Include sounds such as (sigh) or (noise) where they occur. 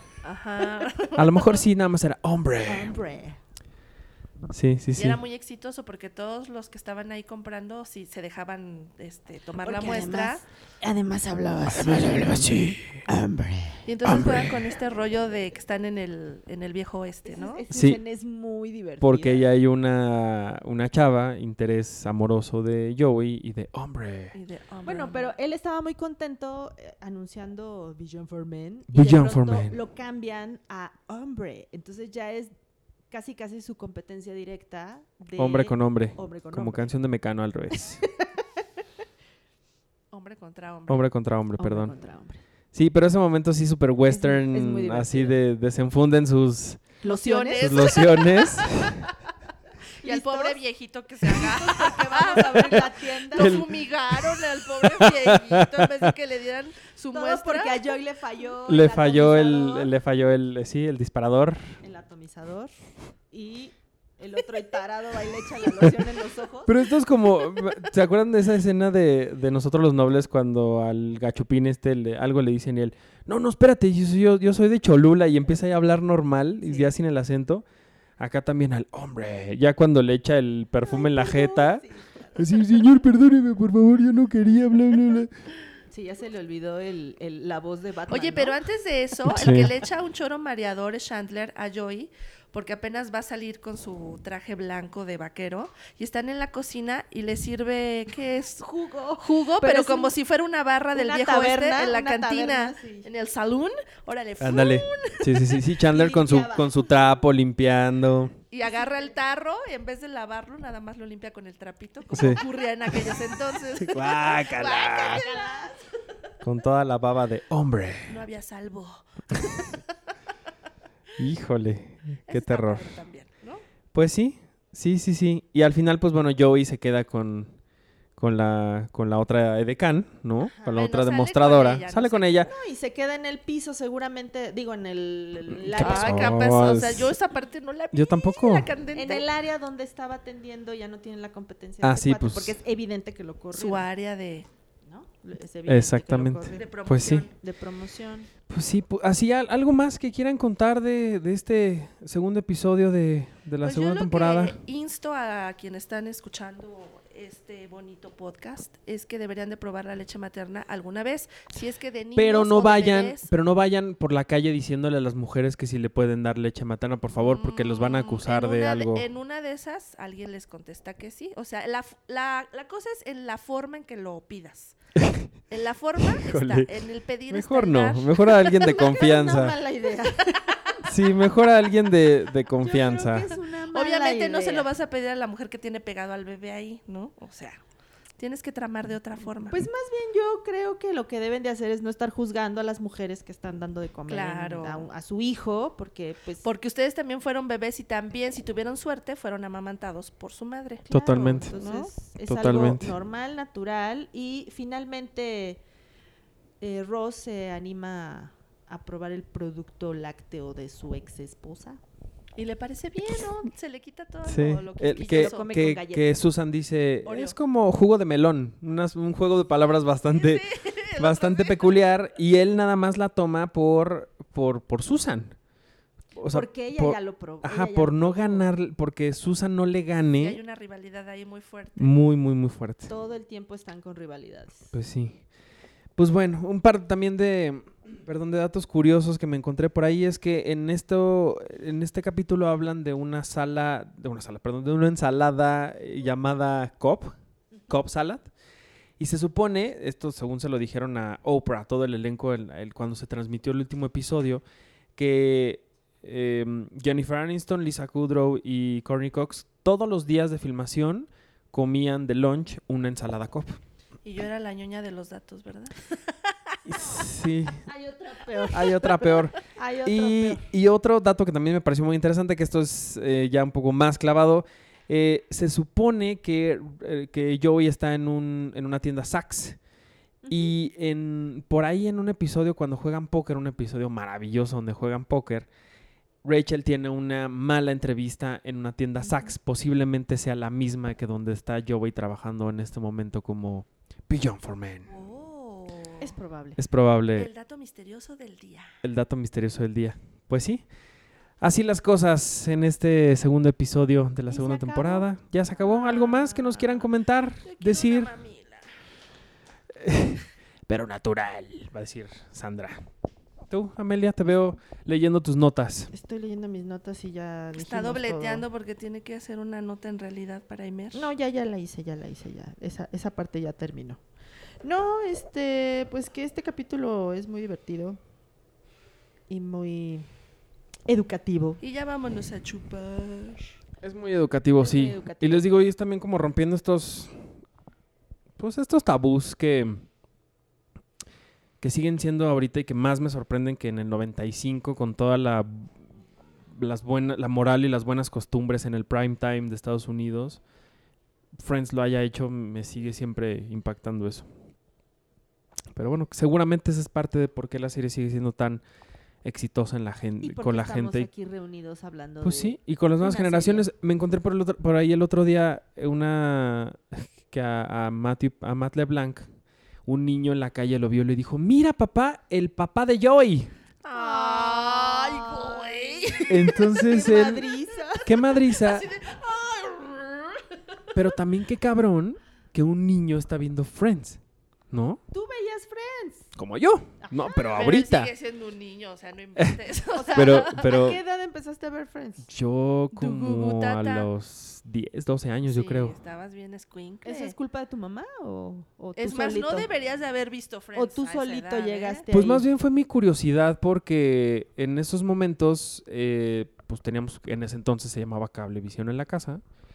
Ajá. A lo mejor sí, nada más era hombre. Hombre. Sí, (laughs) sí, Y sí. era muy exitoso porque todos los que estaban ahí comprando, si se dejaban este, tomar la Porque muestra. además- Además hablaba así. Hombre. y entonces juegan con este rollo de que están en el, en el viejo oeste, ¿no? Esa Sí. escena es muy divertida. Porque ella hay una, una chava, interés amoroso de Joey y de hombre. Y de hombre, Bueno, hombre. pero él estaba muy contento eh, anunciando Vision for Men. y Vision de for pronto Men. Lo cambian a Hombre. Entonces ya es casi casi su competencia directa de Hombre con hombre. hombre con Como hombre. canción de Mecano al (laughs) revés. Hombre contra hombre. Hombre contra hombre, Hombre perdón. contra hombre. Sí, pero ese momento sí super western, es muy divertido. así de desenfunden sus, Lociones. (laughs) sus lociones. Oh. Y al ¿Listos? pobre viejito que se (laughs) haga. Porque vamos a abrir la (laughs) tienda. Lo fumigaron al pobre viejito en vez de que le dieran su Todo muestra. porque a Joy le falló. le el falló el, atomizador. le falló el, sí, el disparador. el atomizador y el otro el tarado va y le echa la loción en los ojos. Pero esto es como, ¿se acuerdan de esa escena de, de nosotros los nobles cuando al gachupín este le- algo le dicen y él, no, no, espérate, yo, soy- yo, yo soy de Cholula y empieza ya a hablar normal y ya sin el acento. Acá también al hombre, ya cuando le echa el perfume en la jeta. Sí, Así, señor, perdóneme, por favor, yo no quería, bla, bla, bla. sí, ya se le olvidó el, el- la voz de Batman. Oye, ¿no? pero antes de eso, Sí. el que le echa un choro mareador es Chandler a Joey, porque apenas va a salir con su traje blanco de vaquero y están en la cocina y le sirve, ¿qué es? jugo. Jugo, Pero pero, es como un- si fuera una barra del una viejo taberna, oeste en la una cantina, taberna, sí. en el salón. Órale, ¡fum! Ándale. Sí, sí, sí, sí, Chandler con su, Limpiaba. con su trapo limpiando. y agarra el tarro y en vez de lavarlo, nada más lo limpia con el trapito, como Sí. ocurría en aquellos entonces. (laughs) Guácala. Con toda la baba de hombre. No había salvo. Híjole, Eso qué está terror. padre también, ¿no? Pues sí, sí, sí, sí. Y al final, pues bueno, Joey se queda con, con, la, con la otra edecán, ¿no? Con la Ay, no, otra sale con demostradora. ella, no sale sé. con ella. No, y se queda en el piso seguramente, digo, en el, el ¿Qué Ay, área, pasó? qué pasó. O sea, yo esa parte no la vi. Yo tampoco. la candente. en el área donde estaba atendiendo ya no tiene la competencia. Ah, este sí, cuate, pues. Porque es evidente que lo corrió. su área de, ¿no? Es evidente que lo Exactamente. corrieron. de promoción. Pues sí. De promoción. Pues sí, pu- así al- algo más que quieran contar de, de este segundo episodio de, de la Pues yo segunda lo temporada. Que insto a quienes están escuchando este bonito podcast es que deberían de probar la leche materna alguna vez, si es que de niños Pero o no de vayan, bebés. pero no vayan por la calle diciéndole a las mujeres que si le pueden dar leche materna, por favor, porque los van a Mm, acusar en de una algo. en una de esas alguien les contesta que sí, o sea, la, f- la, la cosa es en la forma en que lo (laughs) pidas. En la forma está, Híjole. en el pedir Mejor está el no, dar. mejor a (laughs) alguien de Una confianza. mala idea. Sí, mejor a alguien de, de Yo creo que (laughs) confianza. es una mala Obviamente no se idea. lo vas a pedir a la mujer que tiene pegado al bebé ahí, ¿no? O sea, tienes que tramar de otra forma. Pues más bien yo creo que lo que deben de hacer es no estar juzgando a las mujeres que están dando de comer en- Claro. a, un- a su hijo, porque pues... Porque ustedes también fueron bebés y también, si tuvieron suerte, fueron amamantados por su madre. claro, Totalmente. Entonces es Totalmente. algo normal, natural y finalmente eh, Ross se anima a probar el producto lácteo de su ex esposa. Y le parece bien, ¿no? Se le quita todo Sí, lo, lo el que, quisquilloso. (laughs) lo come que- con galletas. que Susan dice, Oreo. es como jugo de melón, unas- un juego de palabras (laughs) bastante, otro bastante peculiar y él nada más la toma por, por, por Susan. O sea, porque ella por- ya lo probó. Ajá, ella ya por lo no probó. ganar, porque Susan no le Y hay gane una rivalidad ahí muy fuerte. muy, muy, muy fuerte. Todo el tiempo están con rivalidades. Pues sí. Pues bueno, un par también de, perdón, de datos curiosos que me encontré por ahí es que en esto, en este capítulo hablan de una sala, de una sala, perdón, de una ensalada eh, llamada Cobb, Cobb Salad. Y se supone, esto según se lo dijeron a Oprah, todo el elenco, el- el- cuando se transmitió el último episodio, que eh, Jennifer Aniston, Lisa Kudrow y Courtney Cox todos los días de filmación comían de lunch una ensalada cop. Y yo era la ñoña de los datos, ¿verdad? Sí, Hay otra peor. hay otra peor. Hay otra Y, peor. y otro dato que también me pareció muy interesante, que esto es eh, ya un poco más clavado. eh, se supone que, eh, que Joey está en, un, en una tienda Saks. Y en, por ahí en un episodio, cuando juegan póker, un episodio maravilloso donde juegan póker, Rachel tiene una mala entrevista en una tienda Saks. Posiblemente sea la misma que donde está Joey trabajando en este momento como Pigeon for Men. Oh. Es probable. Es probable El dato misterioso del día. el dato misterioso del día. Pues sí. Así las cosas en este segundo episodio de la Y se segunda acabó. Ah. temporada. Ya se acabó. ¿Algo más que nos quieran comentar? Decir. Pero natural, va a decir Sandra. Tú, Amelia, te veo leyendo tus notas. Estoy leyendo mis notas y ya. Está dijimos dobleteando porque tiene que hacer una nota en realidad para Imer. todo. No, ya, ya la hice, ya la hice, ya. Esa, esa parte ya terminó. No, este, pues que este capítulo es muy divertido y muy educativo. Y ya vámonos a chupar. Es muy educativo, Es sí. muy educativo. Y les digo, y es también como rompiendo estos. Pues estos tabús que. que siguen siendo ahorita y que más me sorprenden que en el 95, con toda la. Las buena- la moral y las buenas costumbres en el prime time de Estados Unidos, Friends lo haya hecho, me sigue siempre impactando eso. Pero bueno, seguramente esa es parte de por qué la serie sigue siendo tan exitosa en la gen- Y porque con la estamos gente y aquí reunidos hablando pues de- sí, y con las nuevas una serie. generaciones me encontré por, el otro- por ahí el otro día eh, una (laughs) que a, a, Matthew- a Matt LeBlanc, un niño en la calle lo vio y le dijo, mira papá, el papá de (laughs) Joey. Ay, güey. Entonces ¡Qué él, madriza! qué madriza, Ay. pero también qué cabrón que un niño está viendo Friends, ¿no? Tú veías Friends. Como yo, no, pero Pero él ahorita. sigue siendo un niño, o sea, no inventes. (laughs) O sea, Pero, ¿a pero qué edad empezaste a ver Friends? yo Tu como a gugutata. los 10, 12 años yo Sí, creo. Estabas bien escuincle. ¿Eso es Es, culpa de tu mamá o, o tú más, Eh, solito? no deberías de haber visto Friends. O a tú esa solito edad, ¿eh? llegaste Pues ahí. más bien fue mi curiosidad porque en esos momentos, eh, pues teníamos, en ese entonces se llamaba Cablevisión en la casa